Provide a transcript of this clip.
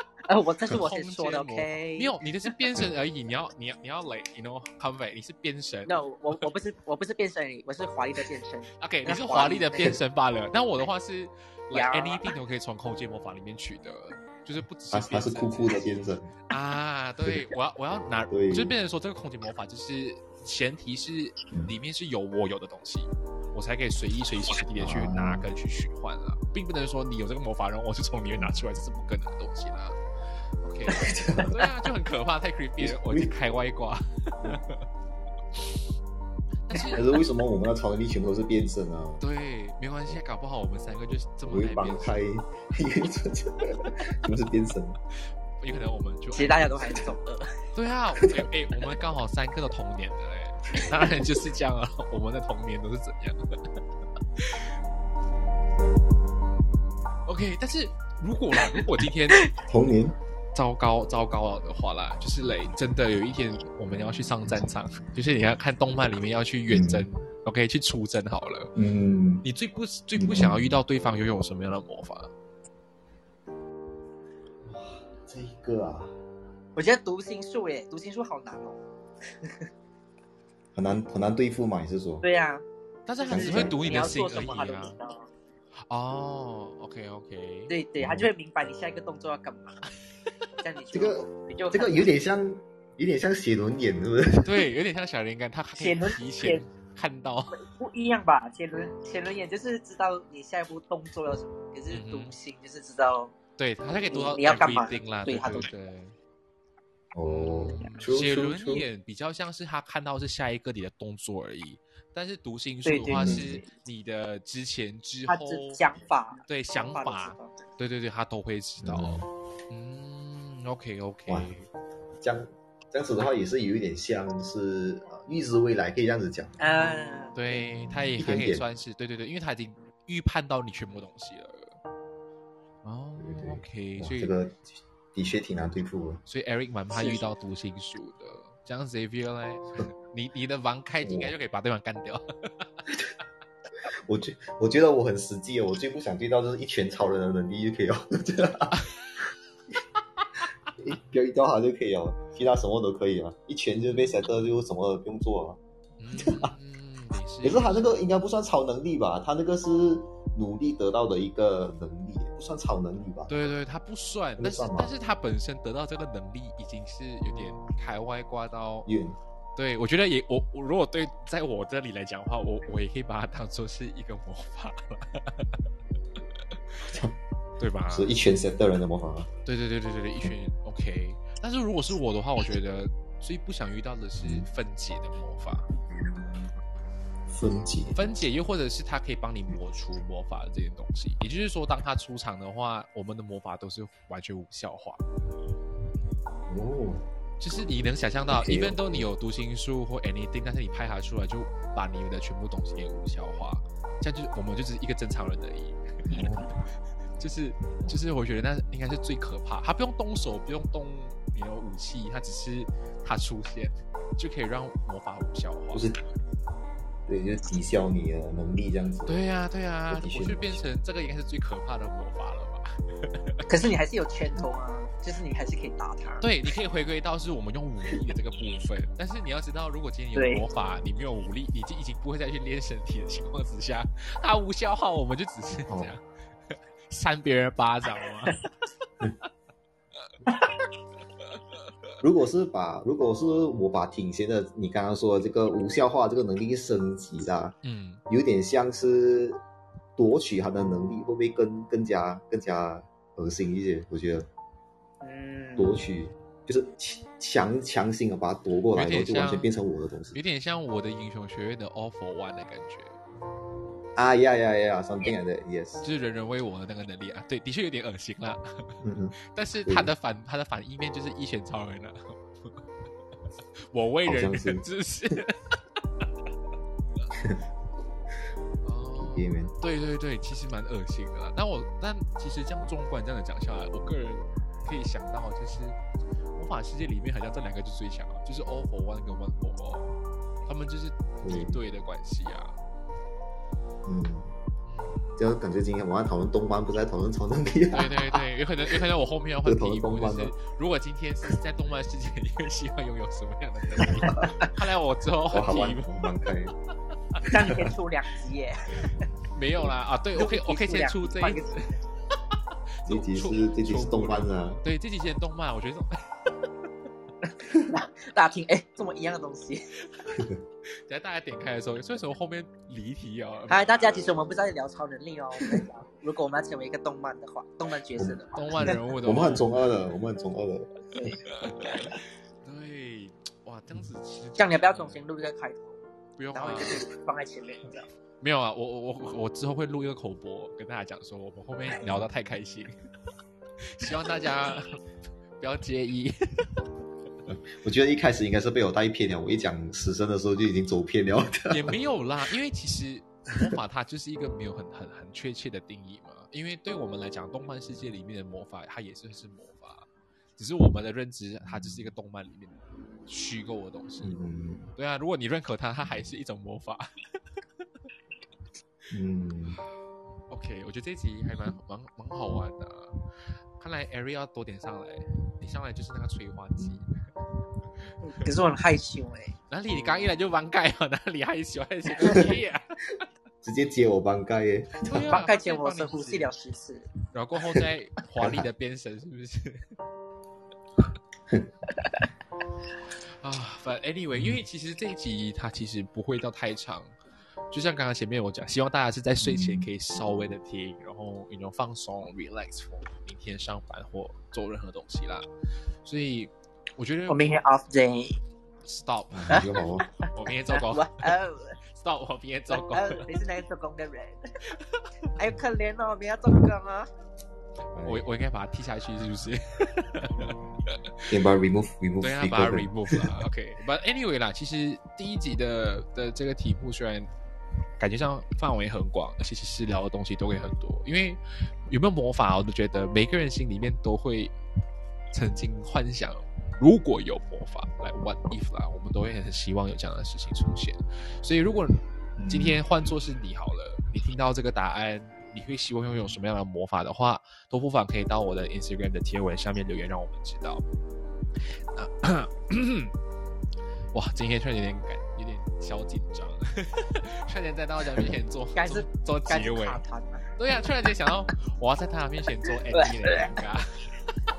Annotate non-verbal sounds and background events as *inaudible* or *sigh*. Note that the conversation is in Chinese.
呃，我这是我空先间说的魔法，OK？哦没有，你这是变身而已。你要你要你要来，you know convey，你是变身。 ，no，我我不是我不是变身而已，我是华丽的变身。 OK，你那是华华丽丽的的变身罢了。但我的话是，like 呀 anything 都可以从空间魔法里面取得，就是不只他是他变是身酷酷的变身， *laughs* 啊。对，我要我要拿，对就变成说这个空间魔法就是前提是嗯里面是有我有的东西，我才可以随意随时随地的去拿啊跟去取换啊，并不能说你有这个魔法，然后我就从里面拿出来，这是不可能的东西啦。OK，对 *laughs* 啊，就很可怕，太 creepy 了，我已经开外 *laughs* 挂。但是可是为什么我们的超能力全部都是变身啊？对，没关系，搞不好我们三个就是这我么会爱帮变开身，一个专家，全部是变身。有可能我们就哎其实大家都还是中二。对啊，哎、哎我们刚好三个都童年的哎、当然就是这样啊，我们的童年都是怎样？OK，但是如果啦，如果今天童年糟糕糟糕了的话啦，就是嘞，真的有一天我们要去上战场，就是你要看动漫里面要去远嗯征、o k 去出征好了。嗯，你最不最不想要遇到对方拥有什么样的魔法？这一个啊，我觉得读心术耶，读心术好难哦。很难很难对付嘛，你是说？对呀、但是他就只会读嗯你的要心做而什么，他已都啊知。道。哦，OK OK，对对，他就会明白你下一个动作要干 *laughs* 嘛。这样你这就个你就这个有点像，有点像写轮眼，是不是？对，有点像小灵感，他可以写轮提前看到。 *laughs* 不一样吧？前轮前轮眼就是知道你下一步动作要什么，可是嗯哼读心就是知道。对，他可以读到你你要干嘛 everything 啦，对对他对都对。 *laughs* 哦，写轮眼比较像是他看到是下一个你的动作而已，但是读心术对的对话对是你的之前之他后只想法，对想法都法知，道对对对，他都会知道。嗯，OK OK，哇这样这样子的话，也是有一点像是呃预知未来，可以这样子讲。嗯，对，他也一他点可以点算是对对对，因为他已经预判到你全部东西了。哦对对对，OK，哇所以这个的确挺难对付的。所以 Eric 蛮怕是遇到读心术的。这样 Xavier *laughs* 呢，你你的王开应该就可以把对方干掉。我觉我觉得我很实际，我最不想对到就是一拳超人的能力就可以 *laughs* 了，这样一不要一刀他就可以了，其他什么都可以啊，一拳就被 s e t 就什么都不用做啊。嗯，也是。可是他那个应该不算超能力吧？他那个是努力得到的一个能力，不算超能力吧？对对，他不算，不但是算吗但是他本身得到这个能力已经是有点开外挂到。有点对，我觉得也我我如果对在我这里来讲的话，我我也可以把它当做是一个魔法了， *laughs* 对吧？是一拳 set 人的魔法吗？对对对对对对，一群 OK。但是如果是我的话，我觉得最不想遇到的是分解的魔法，分解。分解，又或者是它可以帮你磨除魔法的这件东西。也就是说，当它出场的话，我们的魔法都是完全无效化。哦，就是你能想象到 OK，OK even 都你有读心术或 anything，但是你派它出来，就把你的全部东西给无效化，这样就是我们就只是一个正常人而已。就是就是，我觉得那应该是最可怕。他不用动手，不用动你的武器，他只是他出现就可以让魔法无效化。就是对，就是抵消你的能力这样子。对呀、对呀、啊这的确我就有变效成这个应该是最可怕的魔法了吧？可是你还是有拳头啊，就是你还是可以打他。对，你可以回归到是我们用武力的这个部分，但是你要知道，如果今天你对有魔法，你没有武力，你就已经不会再去练身体的情况之下，它无效化，我们就只是这样、扇别人巴掌嘛。如果是把如果是我把挺先的你刚刚说的这个无效化这个能力升级啦，嗯，有点像是夺取他的能力，会不会更更加更加恶心一些？我觉得嗯，夺取就是强强行的把它夺过来，有然点后就完全像变成我的东有西。点像我的英雄学院的 All for One 的感觉，啊呀呀呀，something like that，yes，就是人人为我的那个能力啊。对，的确有点恶心啦，嗯嗯，但是它的反它的反义面就是一拳超人了。啊 *laughs* 我为人好像是人之事。哦边缘对对对，其实蛮恶心的啦。啊那我但其实这样纵观这样的讲下来，我个人可以想到就是魔法世界里面好像这两个就是最强啊了，就是 all for one 跟 one for all，他们就是敌对的关系啊。嗯，这样感觉今天我们在讨论动漫，不是在讨论超能力啊对。对对，有可能有可能我后面要换这讨题论目，动就漫是吗如果今天是在动漫世界，你会希望拥有什么样的能力？ *laughs* 看来我之后我换好题玩目，蛮开。但你可以出两集耶。没有啦啊， *laughs* 对，我可以我可以先出这换一个集题，这集是这集是动漫啊，对，这集先动漫，我觉得哎大家听，哎，这么一样的东西。 *laughs* 等下大家点开的时候，所以说后面离题啊。嗨，大家，其实我们不是在聊超能力哦，我们在聊，如果我们要 *laughs* 成为一个动漫的话，动漫角色的话，动漫人物的我们话很中二的，我们很中二的。对，对，哇，这样子其实这样你要不要重新录一个开头，不用然后啊你，就放在前面 *laughs* 这样。没有啊，我我我我之后会录一个口播，跟大家讲说我们后面聊到太开心， *laughs* 希望大家 *laughs* 不要介意。我觉得一开始应该是被我带偏了，我一讲死神的时候就已经走偏了。也没有啦，因为其实魔法它就是一个没有很很很确切的定义嘛。因为对我们来讲，动漫世界里面的魔法，它也是是魔法，只是我们的认知，它就是一个动漫里面的虚构的东西。嗯对啊，如果你认可它，它还是一种魔法。嗯， OK，我觉得这一集还蛮蛮蛮好玩的啊、看来 Ari 要多点上来，你上来就是那个催化剂。可是我很害羞哎，哪里？你刚一来就弯盖啊？哪里害羞害羞个屁啊？直接接我帮盖耶。对啊大概前他我直接深帮你呼指吸了十次，然后过后再华丽的变身，是不 *laughs* 是？啊，反正 anyway，因为其实这一集它其实不会到太长，就像刚刚前面我讲，希望大家是在睡前可以稍微的听，然后你能放松，relax for 明天上班或做任何东西啦。所以我觉得我明天 off day， *laughs* stop， *laughs* 你好哦，我明天糟糕哇哦， ，stop，我明天 *laughs* 糟糕 *laughs* 哇，哦，你是哪个做工的人？ *laughs* 哎，可怜哦，我们要做工啊，我哎我应该把它踢下去，是不是？先把 remove remove 对啊， speaker 把它 remove 啦。OK，but、anyway 啦，其实第一集的的这个题目虽然感觉上范围很广，而且其实聊的东西都会很多，因为有没有魔法，我都觉得每个人心里面都会曾经幻想。如果有魔法，来 what if 啦，我们都会很希望有这样的事情出现。所以，如果今天换作是你好了，你听到这个答案，你会希望拥有什么样的魔法的话，都不妨可以到我的 Instagram 的贴文下面留言，让我们知道。啊 *coughs* 哇，今天突然有点感，有点小紧张， *laughs* 差点在大家面前做应该是做做该结是尾。卡痰嘛，对呀、突然间想到我要在他面前做 ending 的尴尬，